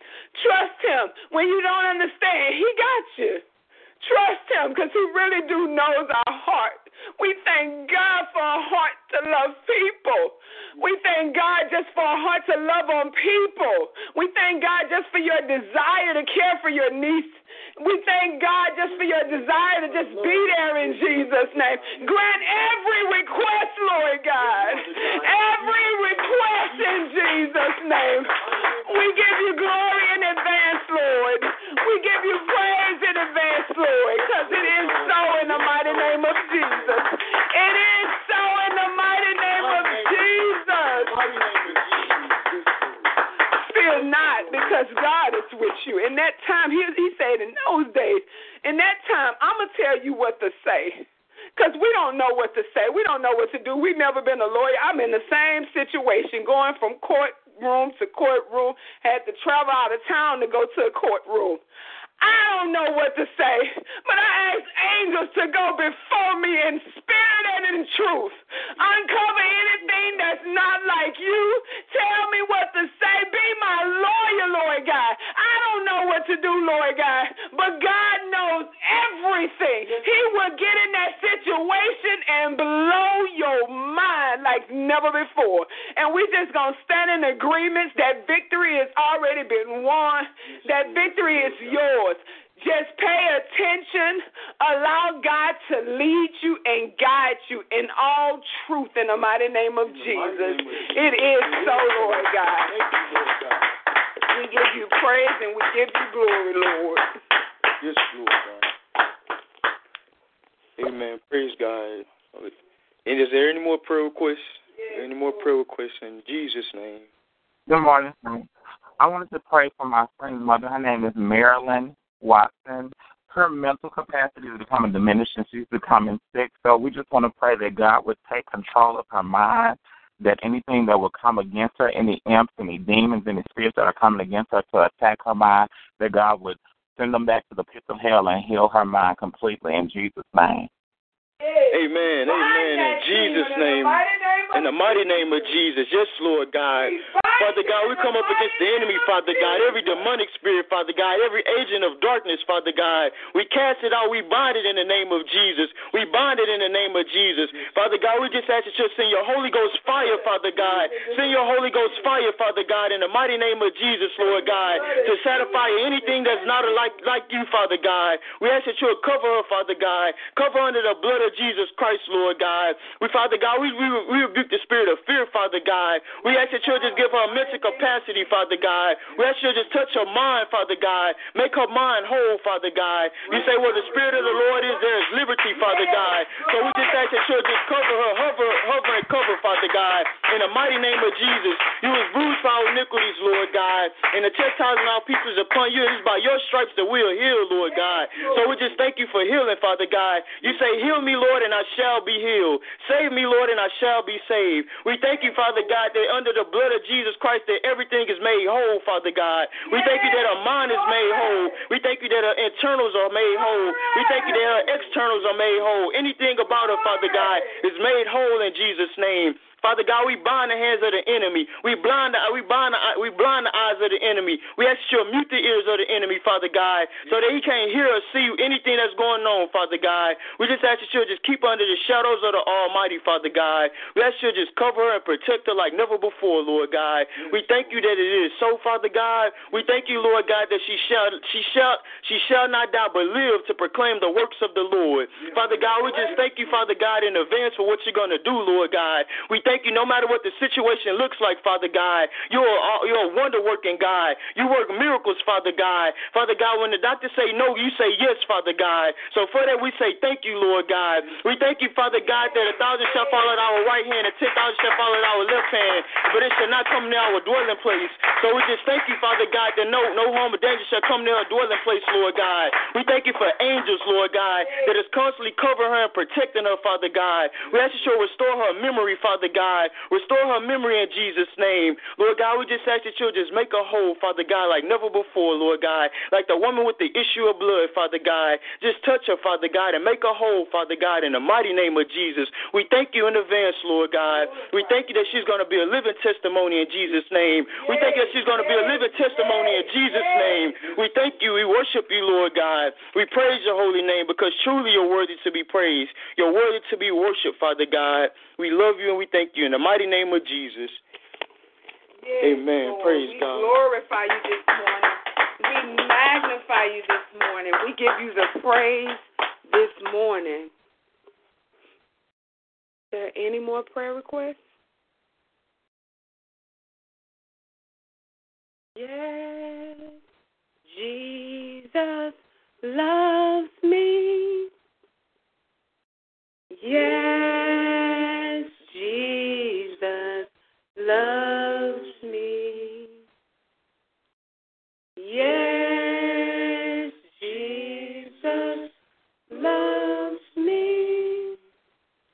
Trust him. When you don't understand, he got you. Trust him because he really do knows our heart. We thank God for a heart to love people. We thank God just for a heart to love on people. We thank God just for your desire to care for your niece. We thank God just for your desire to just be there in Jesus' name. Grant every request, Lord God. Every request in Jesus' name. We give you glory in advance, Lord. We give you praise advance, Lord, because it is so in the mighty name of Jesus. It is so in the mighty name of Jesus. Fear not, because God is with you. In that time, he, he said in those days, in that time, I'm going to tell you what to say. Because we don't know what to say. We don't know what to do. We've never been a lawyer. I'm in the same situation, going from courtroom to courtroom. Had to travel out of town to go to a courtroom. I don't know what to say, but I ask angels to go before me in spirit and in truth. Uncover anything that's not like you. Tell me what to say. Be my lawyer, Lord God. Don't know what to do, Lord God, but God knows everything. He will get in that situation and blow your mind like like never before. And we're just going to stand in agreements that victory has already been won, that victory is yours. Just pay attention. Allow God to lead you and guide you in all truth in the mighty name of Jesus. It is so, Lord God. We give you praise and we give you glory, Lord. Yes, Lord God. Amen. Praise God. And is there any more prayer requests? Any more prayer requests in Jesus' name? Good morning. I wanted to pray for my friend's mother. Her name is Marilyn Watson. Her mental capacity is becoming diminished and she's becoming sick. So we just want to pray that God would take control of her mind, that anything that will come against her, any imps, any demons, any spirits that are coming against her to attack her mind, that God would send them back to the pits of hell and heal her mind completely in Jesus' name. Amen. Amen. In Jesus' name. In the mighty name of Jesus. Yes, Lord God. Father God, we come up against the enemy, Father God. Every demonic spirit, Father God. Every agent of darkness, Father God. We cast it out. We bind it in the name of Jesus. We bind it in the name of Jesus. Father God, we just ask that you send your Holy Ghost fire, Father God. Send your Holy Ghost fire, Father God, in the mighty name of Jesus, Lord God, to satisfy anything that's not like, like you, Father God. We ask that you would cover her, Father God. Cover under the blood of Jesus Christ, Lord God. We, Father God, we, we, we rebuke the spirit of fear, Father God. We ask that you would just give her a mental capacity, Father God. We ask you just touch her mind, Father God. Make her mind whole, Father God. You say, where the Spirit of the Lord is, there is liberty, Father God. So we just ask that you would just cover her, hover, hover and cover, Father God. In the mighty name of Jesus. You was bruised for our iniquities, Lord God. And the chastising of our people is upon you. It is by your stripes that we are healed, Lord God. So we just thank you for healing, Father God. You say, heal me, Lord, and I shall be healed. Save me, Lord, and I shall be saved. We thank you, Father God, that under the blood of Jesus Christ, that everything is made whole, Father God. We thank you that our mind is made whole. We thank you that our internals are made whole. We thank you that our externals are made whole. Anything about us, Father God, is made whole in Jesus' name. Father God, we bind the hands of the enemy. We blind the, we blind the, we blind the eyes of the enemy. We ask you to mute the ears of the enemy, Father God, so that he can't hear or see anything that's going on, Father God. We just ask you to just keep under the shadows of the Almighty, Father God. We ask you to just cover her and protect her like never before, Lord God. We thank you that it is so, Father God. We thank you, Lord God, that she shall she shall she shall not die but live to proclaim the works of the Lord. Father God, we just thank you, Father God, in advance for what you're gonna do, Lord God. We thank you no matter what the situation looks like, Father God. You're a, you're a wonder working God. You work miracles, Father God. Father God, when the doctors say no, you say yes, Father God. So for that, we say thank you, Lord God. We thank you, Father God, that a thousand shall fall at our right hand and ten thousand shall fall at our left hand, but it shall not come near our dwelling place. So we just thank you, Father God, that no no harm or danger shall come near our dwelling place, Lord God. We thank you for angels, Lord God, that is constantly covering her and protecting her, Father God. We ask you to restore her memory, Father God. Restore her memory in Jesus' name. Lord God, we just ask that you'll just make her whole, Father God, like never before, Lord God. Like the woman with the issue of blood, Father God. Just touch her, Father God, and make her whole, Father God, in the mighty name of Jesus. We thank you in advance, Lord God. We thank you that she's going to be a living testimony in Jesus' name. We thank you that she's going to be a living testimony in Jesus' name. We thank you. We worship you, Lord God. We praise your holy name because truly you're worthy to be praised. You're worthy to be worshiped, Father God. We love you and we thank you in the mighty name of Jesus. Amen. Lord. Praise we God. glorify you this morning. We magnify you this morning. We give you the praise this morning. Is there any more prayer requests? Yes, Jesus loves me. Yes,